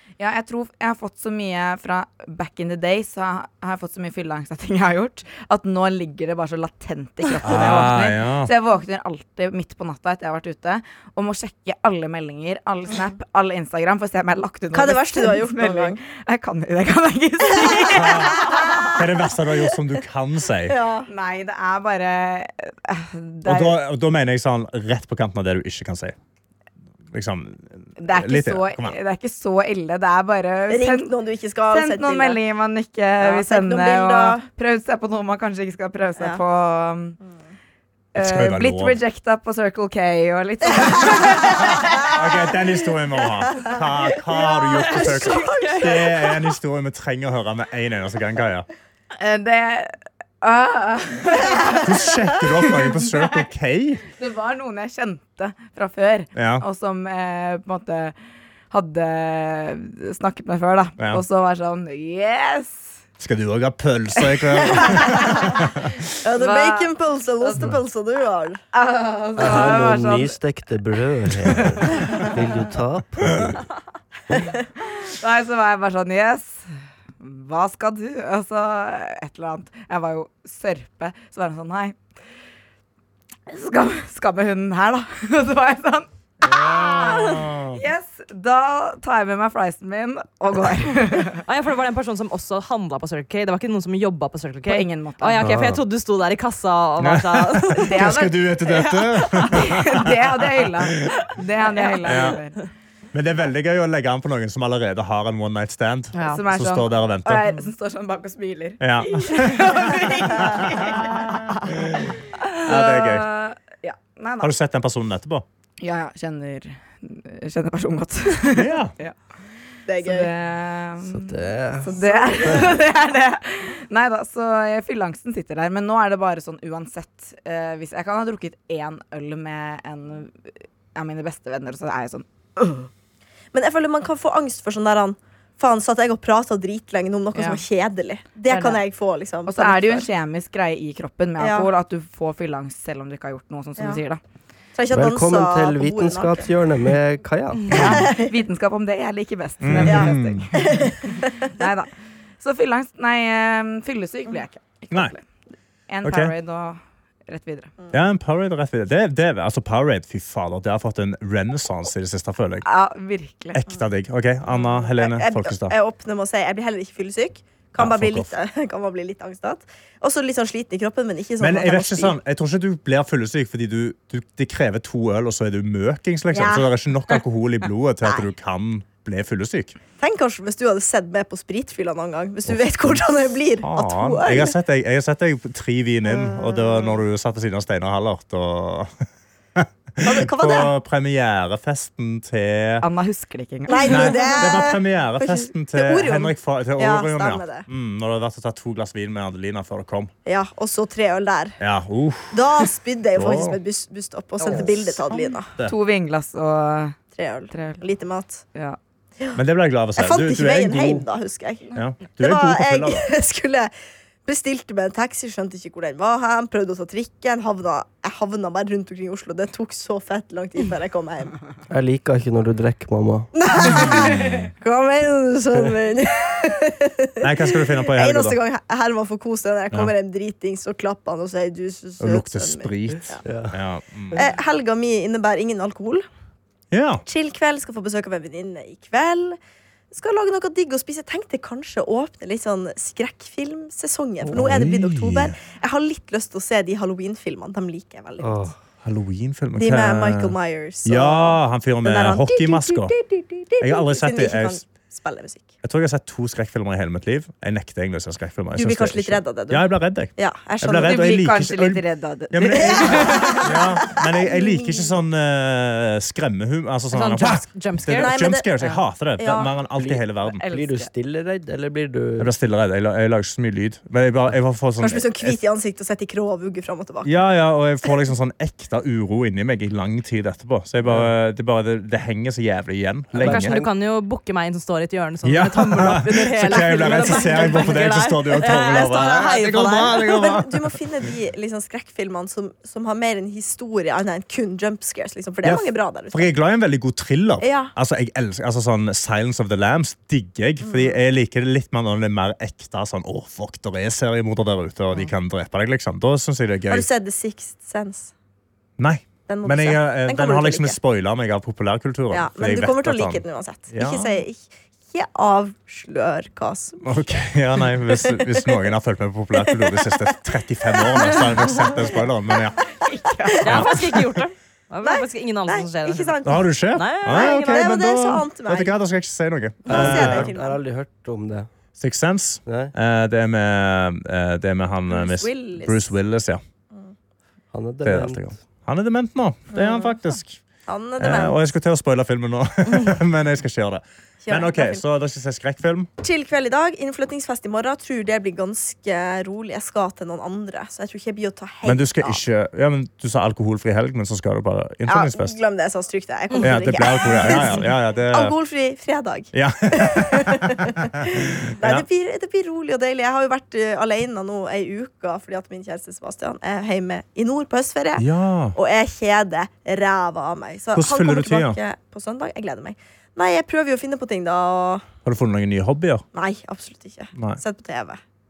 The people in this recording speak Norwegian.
Ja, jeg tror jeg har fått så mye fra back in the day, så har jeg fått så mye fylleangst av ting jeg har gjort, at nå ligger det bare så latent i kroppen når jeg Ah, våkner. ja. Så jeg våkner alltid midt på natta etter jeg har vært ute, og må sjekke alle meldinger, alle Snap, alle Instagram, for å se om jeg har lagt ut noe. Hva er det verste du har gjort noen gang? Jeg kan, det kan jeg ikke si. Hva er det verste du har gjort som du kan si? Ja. Nei, det er bare eh, det Og er, da, og da mener jeg sånn rett på kanten av det du ikke kan si. Liksom det, er litt ikke så, igjen. Kom igjen. det er ikke så ille. Det er bare Ring noen du ikke skal. Sendt send noen bilder. meldinger man ikke vil sendt noen sende, og bilder. prøvd seg på noe man kanskje ikke skal prøve seg Ja. på. um, Det skal jo eh, være blitt lov. rejecta på Circle K og litt sånn. Ok, Den historien må vi ha. Hva, hva har du gjort på søket? Det er en historie vi trenger å høre med en eneste gang. Kaja. Eh, Det, Ah. Hvordan sjekker du opp noe på Circle K? det var noen jeg kjente fra før, Ja. og som eh, på en måte hadde snakket med før, da. Ja. Og så var det sånn Yes! Skal du òg ha pølse i kveld? Er det Hva- baconpølse eller ostepølse du har? Jeg har noen sånn- nystekte brød her. Vil du ta på? Nei, så var jeg bare sånn Yes, hva skal du? Og så et eller annet. Jeg var jo sørpe. Så var han sånn Nei, skal, skal med hunden her, da. Og så var jeg sånn Yes, da tar jeg med meg fleisen min og går. Ah, ja, for det var den personen som også handla på Circle K. Det var ikke noen som jobba på Circle K. På ingen måte. Ah, ja, ok, for jeg trodde du sto der i kassa og var sånn Det Hva hadde, skal du etter dette? det hadde jeg hylla. Det hadde jeg hylla. Men det er veldig gøy å legge an på noen som allerede har en one night stand. Ja. Som er Som står sånn der og og venter. jeg, som står sånn bak og smiler. Ja. ja, det er gøy. Uh, ja. Nei, nei. Har du sett den personen etterpå? Ja, ja. Kjenner, kjenner personen godt. Ja. Det er Så gøy. det, Så sånn det Så det er det. Er det. Nei da, så jeg- fylleangsten sitter der. Men nå er det bare sånn uansett. eh, hvis jeg kan ha drukket én øl med en av mine beste venner, så er jeg sånn Men jeg føler man kan få angst for sånn der han Faen, satt jeg og prata dritlenge om noe Ja. som er kjedelig. Det Det er kan det. jeg få, liksom. Og så er det jo en panikk kjemisk greie i kroppen med Ja. alkohol at du får fylleangst selv om du ikke har gjort noe, sånn som Ja. du sier, da. for. Trenger ikke å danse Velkommen på til bordet naken. Vitenskapshjørnet med Kaja. Vitenskap om det jeg liker best. Mm. Ja. Nei da. Så fylleangst Nei, eh, fyllesyk blir jeg ikke. ikke Nei. ordentlig. En Ok. Powerade og rett videre. Mm. Ja, en Powerade er rett ved det. det, det altså Powerade, fy fader, det har fått en renessanse i det siste, føler jeg. Ja, virkelig. Ekte digg. Ok, Anna Helene Jeg- Folkestad. Jeg, jeg åpner med å si jeg blir heller ikke fyllesyk. Kan, Ja, bare bli fuck litt, kan bare bli litt angstete. Og så litt sånn sliten i kroppen, men ikke sånn Men at jeg må vet ikke spy. sånn, jeg tror ikke du blir fyllesyk, fordi du, du, det krever to øl, og så er du møkings, liksom. Ja. Så det er ikke nok alkohol i blodet til at du kan bli fyllesyk. Tenk kanskje hvis du hadde sett meg på spritfylla noen gang. Hvis du vet hvordan jeg blir av to Faen. Jeg har øl. sett deg, jeg har sett deg tre vin inn, og det var når du satt ved siden av Steinar Hallert, og Hva, hva var på det? premierefesten til Anna husker det ikke engang. Nei, Nei, det, det var premierefesten Til til Orion. Henrik Fa til Ja, Orion, stemmer ja. det. Mm, når du hadde vært og tatt to glass vin med Adelina før det kom. Ja, og så tre øl der. Ja, uh. Da spydde jeg jo faktisk Åh. med buss- busstopp og sendte bilde til Adelina. To vinglass og Tre øl. tre øl. Lite mat. Ja. Men det ble jeg glad av å se. Jeg fant Du- ikke du er en veien god- hjem da, husker jeg. Ja. Du Det er god var, på å fylle. jeg skulle bestilte meg en taxi, skjønte ikke hvor den var hen, prøvde å ta trikken, havna, jeg havna bare rundt omkring i Oslo. Det tok så fett lang tid før jeg kom hjem. Jeg liker ikke når du drikker, mamma. Kom igjen, sønnen min. da. Nei, hva skal du finne på i helga, Eneste da? gang Her- Herman får kose seg når jeg kommer hjem driting, så klapper han og sier du er så søt. Å lukte sønnen min». sprit. Ja. Ja. Mm. Eh, Helga mi innebærer ingen alkohol. ja. Chill kveld, skal få besøk av en venninne i kveld. Skal lage noe digg å spise. Jeg tenkte kanskje å åpne litt sånn skrekkfilmsesongen. For nå er det blitt Oi. oktober. Jeg har litt lyst til å se de halloweenfilmene. De liker jeg veldig godt. Åh. Halloweenfilmen. De hva- med Michael Myers. og Ja, han fyren den der med han- hockeymasker. Jeg har aldri sett Siden de det. ikke Jeg- kan spille musikk. Jeg tror jeg har sett to skrekkfilmer i hele mitt liv. Jeg nekter egentlig å se skrekkfilmer. Jeg Du synes det er blir kanskje litt ikke- redd av det, du. Ja, jeg blir redd, jeg. Ja, jeg Jeg ble skjønner. redd, Du og jeg blir liker kanskje ikke litt og- redd av det. Ja, men, jeg, ja, men jeg, jeg liker ikke sånn uh, skremmehum... Altså sånn, Sånn Wah! jump- jumpscare. Det- Nei, men det- Jumpscares. Jeg hater det. Det Ja. er mer enn alt i hele verden. Elsker. Blir du stille-redd, eller blir du Jeg blir stille redd. Jeg, la- jeg lager ikke så mye lyd. Men jeg bare, jeg bare får Kanskje blir sånn sånn hvit i ansiktet og sitter i krå og vugger fram og tilbake. ja, ja, og jeg får liksom sånn ekte uro inni meg i lang tid etterpå. Så jeg bare, det, bare, det, det henger så jævlig igjen. Men Lenge. Karsten, du kan jo booke meg inn som står i et hjørne sånn, Ja. med tommel opp under Så hele hver jeg blir filmen, redd, så og ser jeg bare på deg, så står du og tommel Jeg står der og over. heier Det på går deg. bra, det går bra. Men du må finne de liksom, skrekkfilmene som, som har mer en historie annet enn kun jump scares. Liksom, for det Ja, er mange bra der For ute. jeg er glad i en veldig god thriller. Ja. Altså, jeg elsker, altså sånn Silence of the Lambs digger jeg. Mm. Fordi jeg liker det litt mer når det er mer ekte. Sånn, Åh, fuck, der er seriemorder der ute, og de kan drepe deg, liksom. Da synes jeg det er Har du gøy. sett The Sixth Sense? Nei, Den må men du jeg, se. eh, den, kommer har du til å liksom like. spoila meg av populærkulturen. Ja, fordi men jeg du vet kommer til å at han- like den uansett. Ja. Ikke, si, ikke, ikke avslør hva som Ok, ja, nei, hvis, hvis noen har fulgt med på populærkultur de siste 35 årene, så har jeg nok sett den spoileren. Men ja. Jeg har faktisk ikke gjort det. Jeg har Nei, faktisk ingen anelse Nei, som skjer. i ikke den filmen. sant? Da har du ikke? Nei, Ah, nei, ok, nei, men det da- så ante meg. Vet du hva, da skal jeg ikke si noe. Nå ser jeg den Eh, Jeg filmen. har aldri hørt om det. Six Sense. Nei, Eh, det er med, eh, det er med han eh, Bruce Miss- Willis. Bruce Willis, ja. han er Det er alt jeg kan. dement. Han er dement nå. Det er han faktisk. Ah. Han er Eh, dement. og jeg skulle til å spoile filmen nå, men jeg skal ikke gjøre det. Kjør. Men ok, så dere skal se skrekkfilm? Chill kveld i dag. Innflyttingsfest i morgen. Tror det blir ganske rolig. Jeg skal til noen andre, så jeg tror ikke jeg blir å ta helt Men du skal av. ikke Ja, men du sa alkoholfri helg, men så skal du bare ja, innføringsfest? Glem det, så stryk det. Jeg kommer Ja, det blir ikke. alkohol. Ja, ja, ja, ja, det, Alkoholfri fredag. ja. Nei, Ja. det, blir, det blir rolig og deilig. Jeg har jo vært eh, alene nå ei uke fordi at min kjæreste Sebastian er hjemme i nord på høstferie. ja. Og jeg kjeder ræva av meg. Så Hvordan han fyller kommer du tida? tilbake på søndag. Jeg gleder meg. Nei, jeg prøver jo å finne på ting, da. Og... Har du funnet noen nye hobbyer? Nei, absolutt ikke. Nei. Sett på TV.